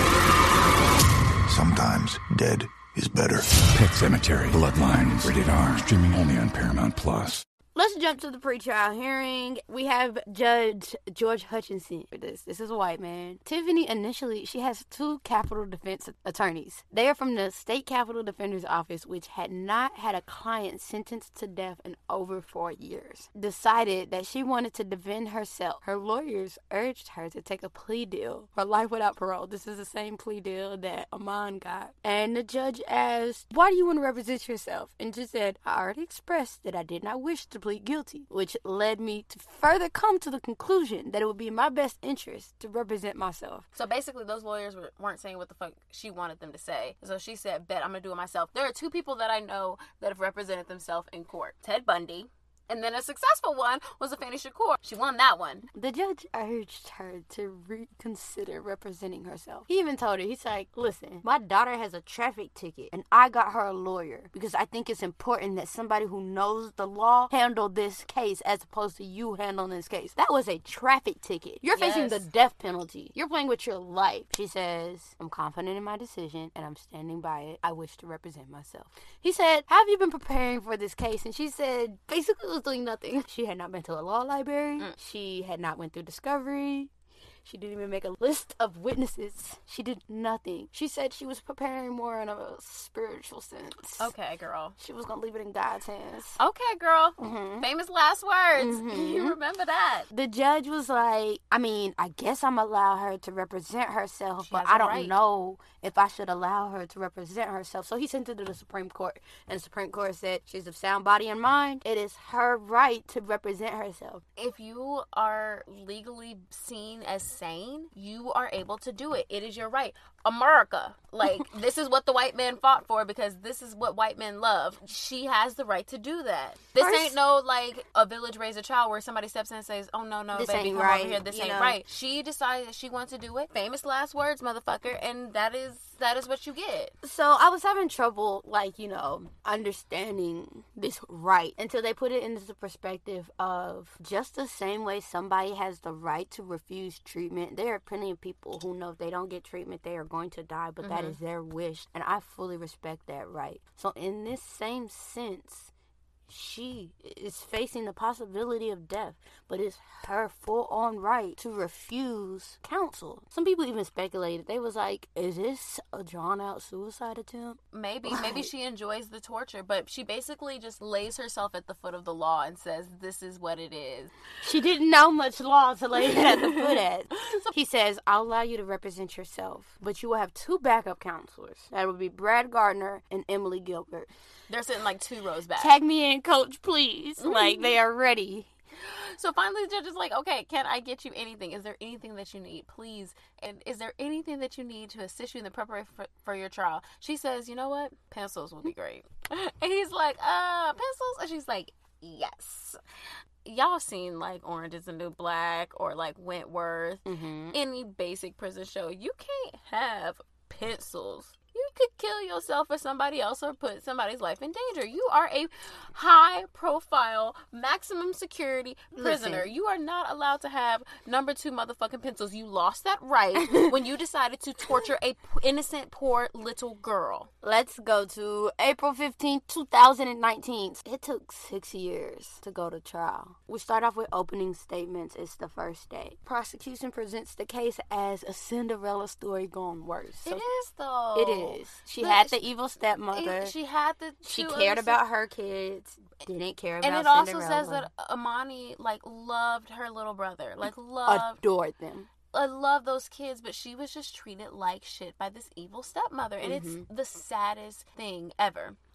Sometimes dead is better. Pet Sematary, Bloodlines, rated R, streaming only on Paramount Plus. Let's jump to the pretrial hearing. We have Judge George Hutchinson for this. This is a white man. Tiffany initially she has two capital defense attorneys. They are from the state capital defender's office, which had not had a client sentenced to death in over four years. Decided that she wanted to defend herself. Her lawyers urged her to take a plea deal for life without parole. This is the same plea deal that Amon got. And the judge asked, Why do you want to represent yourself? And she said, I already expressed that I did not wish to plead guilty, which led me to further come to the conclusion that it would be in my best interest to represent myself. So basically, those lawyers were, weren't saying what the fuck she wanted them to say. So she said, Bet I'm gonna do it myself. There are two people that I know that have represented themselves in court Ted Bundy. And then a successful one was Afeni Shakur. She won that one. The judge urged her to reconsider representing herself. He even told her, he's like, listen, my daughter has a traffic ticket and I got her a lawyer because I think it's important that somebody who knows the law handle this case as opposed to you handling this case. That was a traffic ticket. You're facing the death penalty. You're playing with your life. She says, I'm confident in my decision and I'm standing by it. I wish to represent myself. He said, Have you been preparing for this case? And she said, basically was doing nothing. She had not been to a law library. Mm. She had not went through discovery. She didn't even make a list of witnesses. She did nothing. She said she was preparing more in a spiritual sense. Okay, girl. She was gonna leave it in God's hands. Okay, girl. Mm-hmm. Famous last words. You remember that. The judge was like, I mean, I guess I'm allow her to represent herself, but I don't right. know if I should allow her to represent herself. So he sent it to the Supreme Court, and the Supreme Court said she's of sound body and mind. It is her right to represent herself. If you are legally seen as sane, you are able to do it. It is your right. America. Like, this is what the white man fought for because this is what white men love. She has the right to do that. This First- ain't no, like, a village raise a child where somebody steps in and says, oh, no, no, This baby, ain't come right, over here. This you ain't know? right. She decided that she wants to do it. Famous last words, motherfucker. And that is, that is what you get. So I was having trouble, like, you know, understanding this right until they put it into the perspective of just the same way somebody has the right to refuse treatment. There are plenty of people who know if they don't get treatment, they are going to die, but that mm-hmm. is their wish. And I fully respect that right. So, in this same sense, she is facing the possibility of death, but it's her full on right to refuse counsel. Some people even speculated. They was like, is this a drawn out suicide attempt? Maybe, maybe she enjoys the torture, but she basically just lays herself at the foot of the law and says, "This is what it is." She didn't know much law to lay it at the foot at. He says, I'll allow you to represent yourself, but you will have two backup counselors. That would be Brad Gardner and Emily Gilbert. They're sitting like two rows back. Tag me in, coach, please. Like, they are ready. So finally, the judge is like, "Okay, can I get you anything? Is there anything that you need, please? And is there anything that you need to assist you in the preparation for, for your trial?" She says, "You know what? Pencils would be great." And he's like, "Uh, pencils?" And she's like, "Yes." Y'all seen like Orange is the New Black or like Wentworth, any basic prison show? You can't have pencils. Could kill yourself or somebody else or put somebody's life in danger. You are a high profile, maximum security prisoner. Listen. You are not allowed to have number two motherfucking pencils. You lost that right when you decided to torture a p- innocent, poor little girl. Let's go to April 15, 2019. It took six years to go to trial. We start off with opening statements. It's the first day. Prosecution presents the case as a Cinderella story gone worse. So it is though. It is. She But had the evil stepmother. She had the. she cared about her kids. Didn't care about and it also says that Emani like loved her little brother, like loved, adored them. I love those kids, but she was just treated like shit by this evil stepmother, and it's mm-hmm. the saddest thing ever.